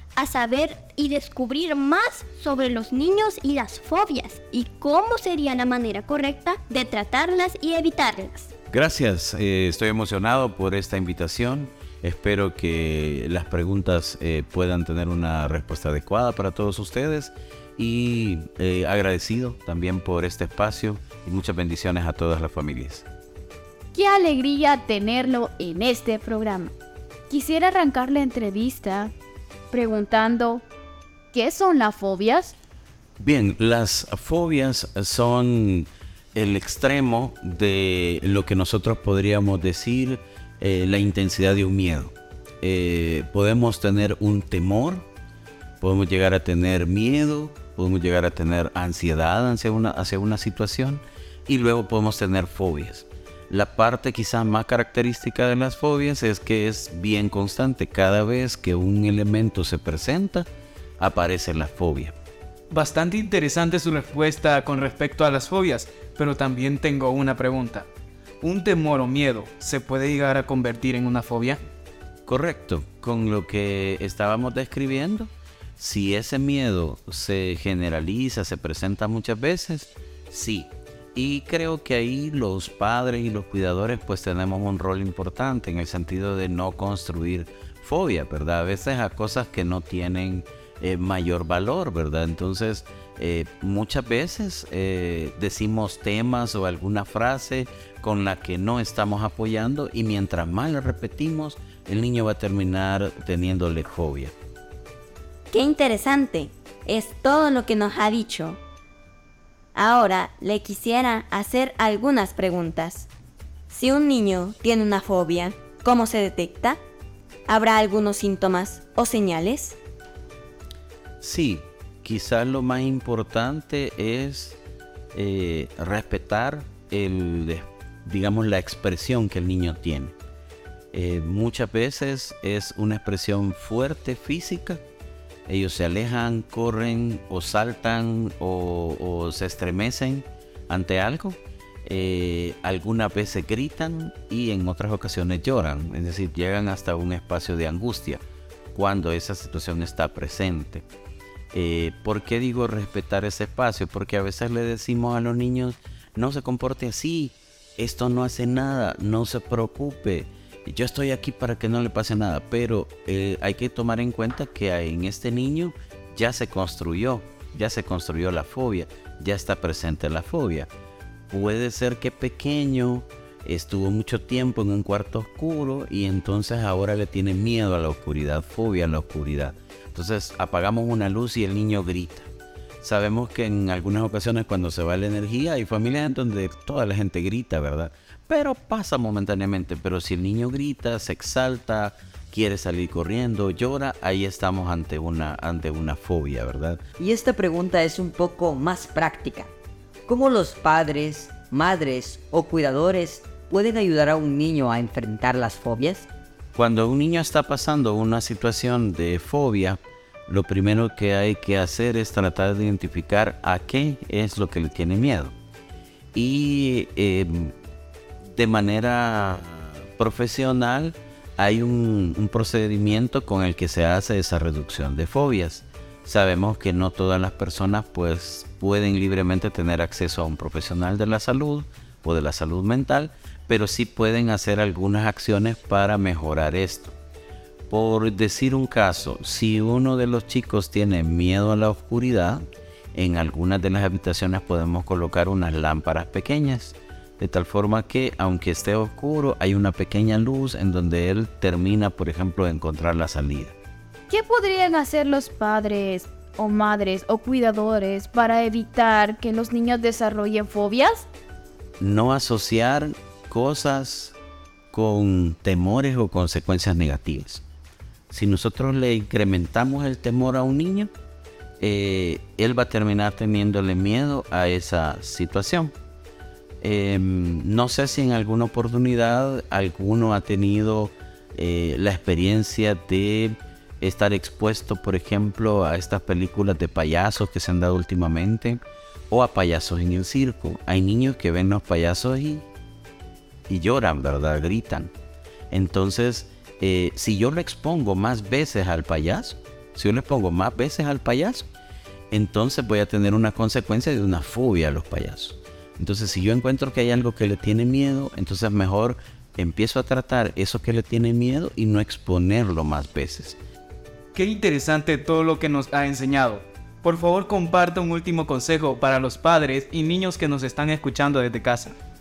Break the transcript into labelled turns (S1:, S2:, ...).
S1: a saber y descubrir más sobre los niños y las fobias y cómo sería la manera correcta de tratarlas y evitarlas.
S2: Gracias, eh, estoy emocionado por esta invitación. Espero que las preguntas eh, puedan tener una respuesta adecuada para todos ustedes y eh, agradecido también por este espacio y muchas bendiciones a todas las familias.
S3: Qué alegría tenerlo en este programa. Quisiera arrancar la entrevista preguntando, ¿qué son las fobias?
S2: Bien, las fobias son el extremo de lo que nosotros podríamos decir eh, la intensidad de un miedo. Eh, podemos tener un temor, podemos llegar a tener miedo, podemos llegar a tener ansiedad hacia una, hacia una situación y luego podemos tener fobias. La parte quizá más característica de las fobias es que es bien constante. Cada vez que un elemento se presenta, aparece la fobia.
S4: Bastante interesante su respuesta con respecto a las fobias, pero también tengo una pregunta. ¿Un temor o miedo se puede llegar a convertir en una fobia?
S2: Correcto, con lo que estábamos describiendo, si ese miedo se generaliza, se presenta muchas veces, sí, y creo que ahí los padres y los cuidadores pues tenemos un rol importante en el sentido de no construir fobia, ¿verdad? A veces a cosas que no tienen eh, mayor valor, ¿verdad? Entonces, eh, muchas veces eh, decimos temas o alguna frase con la que no estamos apoyando y mientras más la repetimos, el niño va a terminar teniéndole fobia.
S5: Qué interesante. Es todo lo que nos ha dicho. Ahora le quisiera hacer algunas preguntas. Si un niño tiene una fobia, ¿cómo se detecta? ¿Habrá algunos síntomas o señales?
S2: Sí, quizás lo más importante es eh, respetar el, digamos, la expresión que el niño tiene. Eh, muchas veces es una expresión fuerte física ellos se alejan, corren o saltan o, se estremecen ante algo. eh, algunas veces gritan y en otras ocasiones lloran, es decir, llegan hasta un espacio de angustia cuando esa situación está presente. Eh, ¿Por qué digo respetar ese espacio? Porque a veces le decimos a los niños, no se comporte así, esto no hace nada, no se preocupe, yo estoy aquí para que no le pase nada, pero eh, hay que tomar en cuenta que en este niño ya se construyó, ya se construyó la fobia, ya está presente la fobia. Puede ser que pequeño estuvo mucho tiempo en un cuarto oscuro y entonces ahora le tiene miedo a la oscuridad, fobia a la oscuridad. Entonces apagamos una luz y el niño grita. Sabemos que en algunas ocasiones cuando se va la energía hay familias en donde toda la gente grita, ¿verdad? Pero pasa momentáneamente. Pero si el niño grita, se exalta, quiere salir corriendo, llora, ahí estamos ante una, ante una fobia, ¿verdad?
S6: Y esta pregunta es un poco más práctica. ¿Cómo los padres, madres o cuidadores pueden ayudar a un niño a enfrentar las fobias?
S2: Cuando un niño está pasando una situación de fobia, lo primero que hay que hacer es tratar de identificar a qué es lo que le tiene miedo. Y em, de manera profesional hay un, procedimiento con el que se hace esa reducción de fobias. Sabemos que no todas las personas pues pueden libremente tener acceso a un profesional de la salud o de la salud mental, pero sí pueden hacer algunas acciones para mejorar esto. Por decir un caso, si uno de los chicos tiene miedo a la oscuridad, en algunas de las habitaciones podemos colocar unas lámparas pequeñas, de tal forma que aunque esté oscuro hay una pequeña luz en donde él termina, por ejemplo, de encontrar la salida.
S3: ¿Qué podrían hacer los padres o madres o cuidadores para evitar que los niños desarrollen fobias?
S2: No asociar cosas con temores o consecuencias negativas. Si nosotros le incrementamos el temor a un niño, eh, él va a terminar teniéndole miedo a esa situación. Em, no sé si en alguna oportunidad alguno ha tenido eh, la experiencia de estar expuesto, por ejemplo, a estas películas de payasos que se han dado últimamente o a payasos en el circo. Hay niños que ven los payasos y, y lloran, ¿verdad? Gritan. Entonces, eh, si yo le expongo más veces al payaso, si yo le expongo más veces al payaso, entonces voy a tener una consecuencia de una fobia a los payasos. Entonces, si yo encuentro que hay algo que le tiene miedo, entonces mejor empiezo a tratar eso que le tiene miedo y no exponerlo más veces.
S4: Qué interesante todo lo que nos ha enseñado. Por favor, comparta un último consejo para los padres y niños que nos están escuchando desde casa.